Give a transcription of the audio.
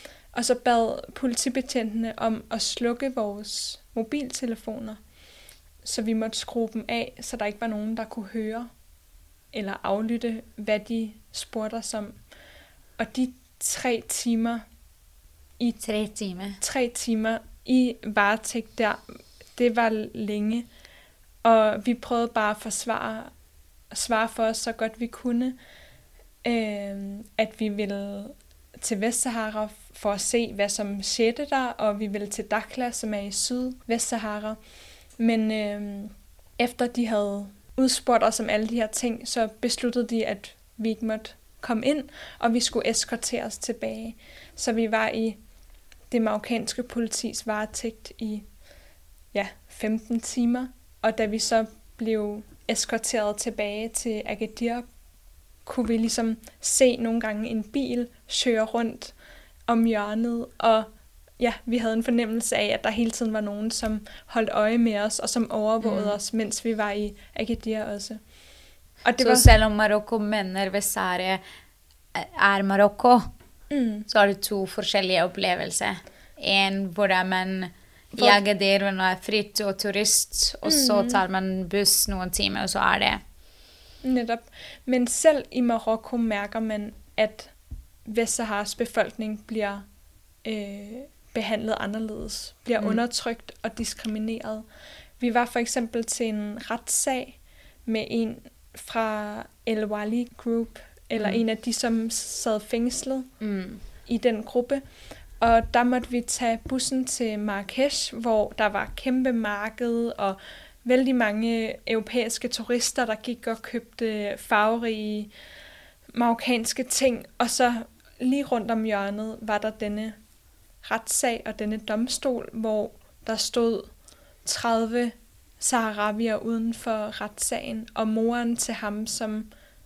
Og så bad politibetjentene om at slukke vores mobiltelefoner, så vi måtte skrue dem af, så der ikke var nogen, der kunne høre eller aflytte, hvad de spurgte os om. Og de tre timer i tre timer, tre timer i varetægt der, det var længe. Og vi prøvede bare at forsvare, svare for os så godt vi kunne, øh, at vi ville til Vestsahara for at se, hvad som skete der, og vi ville til Dakla, som er i syd Vestsahara. Men øh, efter de havde udspurgt os om alle de her ting, så besluttede de, at vi ikke måtte kom ind, og vi skulle eskorteres tilbage. Så vi var i det marokkanske politis varetægt i ja, 15 timer, og da vi så blev eskorteret tilbage til Agadir, kunne vi ligesom se nogle gange en bil køre rundt om hjørnet, og ja, vi havde en fornemmelse af, at der hele tiden var nogen, som holdt øje med os, og som overvågede mm. os, mens vi var i Agadir også. Og det så var... selv om Marokko mener Vesare er Marokko, mm. så har du to forskjellige opplevelser. En hvor man i Agadir man er fritt og turist, og mm. så tar man buss noen timer, og så er det Nettopp. Men selv i Marokko merker man at Vestsaharas befolkning bliver øh, behandlet anderledes, bliver mm. undertrykt og diskrimineret. Vi var for eksempel til en retssag med en fra El Wali Group, eller mm. en af de, som sad fængslet mm. i den gruppe. Og der måtte vi tage bussen til Marrakesh, hvor der var kæmpe marked og vældig mange europæiske turister, der gik og købte farverige marokkanske ting. Og så lige rundt om hjørnet var der denne retssag og denne domstol, hvor der stod 30 saharavier uden for retssagen, og moren til ham, som